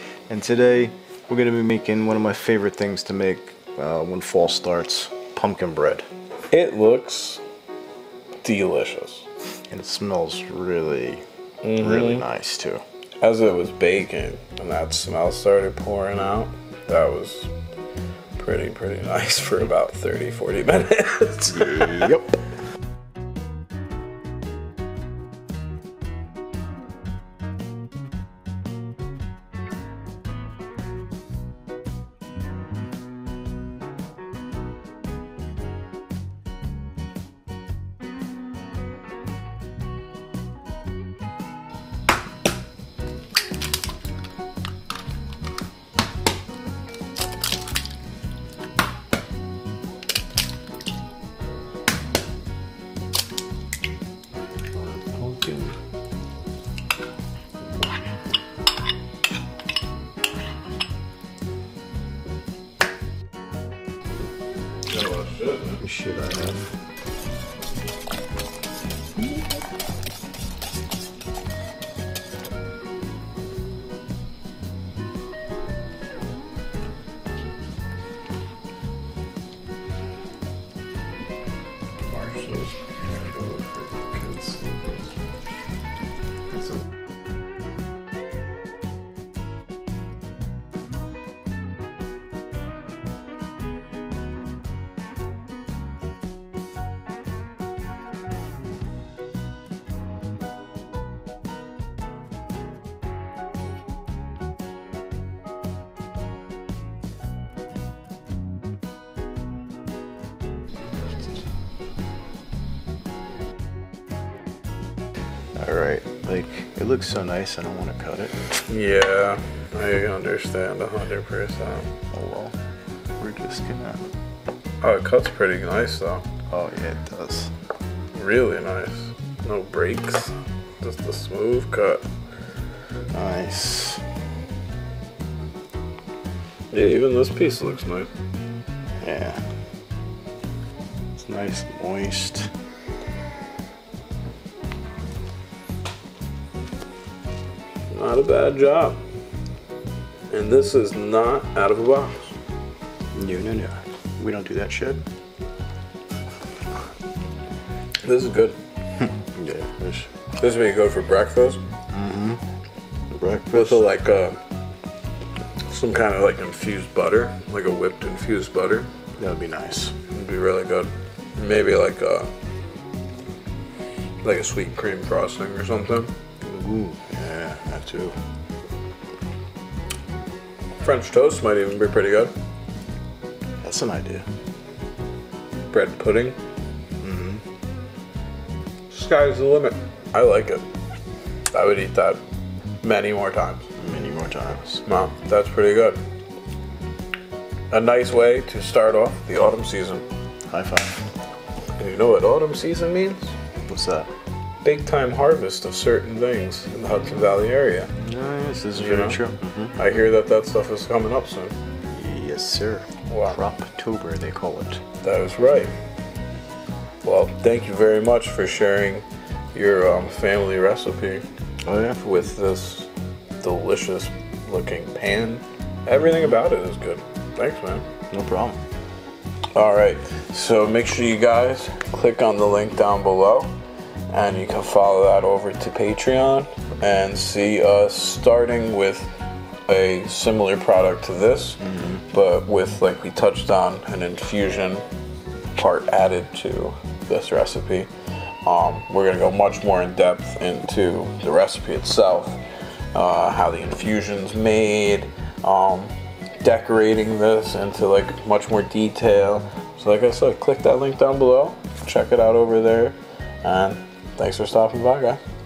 And today we're going to be making one of my favorite things to make uh, when fall starts pumpkin bread. It looks delicious. And it smells really, mm-hmm. really nice too. As it was baking and that smell started pouring out, that was pretty, pretty nice for about 30, 40 minutes. yep. Should I have? All right, like it looks so nice. I don't want to cut it. Yeah, I understand a hundred percent. Oh well, we're just gonna. Oh, it cuts pretty nice though. Oh yeah, it does. Really nice. No breaks, just a smooth cut. Nice. Yeah, even this piece looks nice. Yeah. It's nice, moist. Not a bad job. And this is not out of a box. No, no, no. We don't do that shit. This is good. yeah, this. This would be good for breakfast. Mm-hmm. Breakfast. With a, like a, some kind of like infused butter, like a whipped infused butter. That would be nice. It'd be really good. Maybe like a, like a sweet cream frosting or something. Ooh, too. French toast might even be pretty good. That's an idea. Bread pudding. Mm-hmm. Sky's the limit. I like it. I would eat that many more times. Many more times. Wow, that's pretty good. A nice way to start off the autumn season. High five. And you know what autumn season means? What's that? Big time harvest of certain things in the Hudson Valley area. Nice, this is very true. Mm-hmm. I hear that that stuff is coming up soon. Yes, sir. Wow. Croptober, they call it. That is right. Well, thank you very much for sharing your um, family recipe. Oh yeah. With this delicious looking pan. Everything about it is good. Thanks, man. No problem. All right. So make sure you guys click on the link down below and you can follow that over to Patreon and see us starting with a similar product to this, mm-hmm. but with like we touched on an infusion part added to this recipe. Um, we're gonna go much more in depth into the recipe itself, uh, how the infusion's made, um, decorating this into like much more detail. So like I said, click that link down below, check it out over there, and Thanks for stopping by, guy.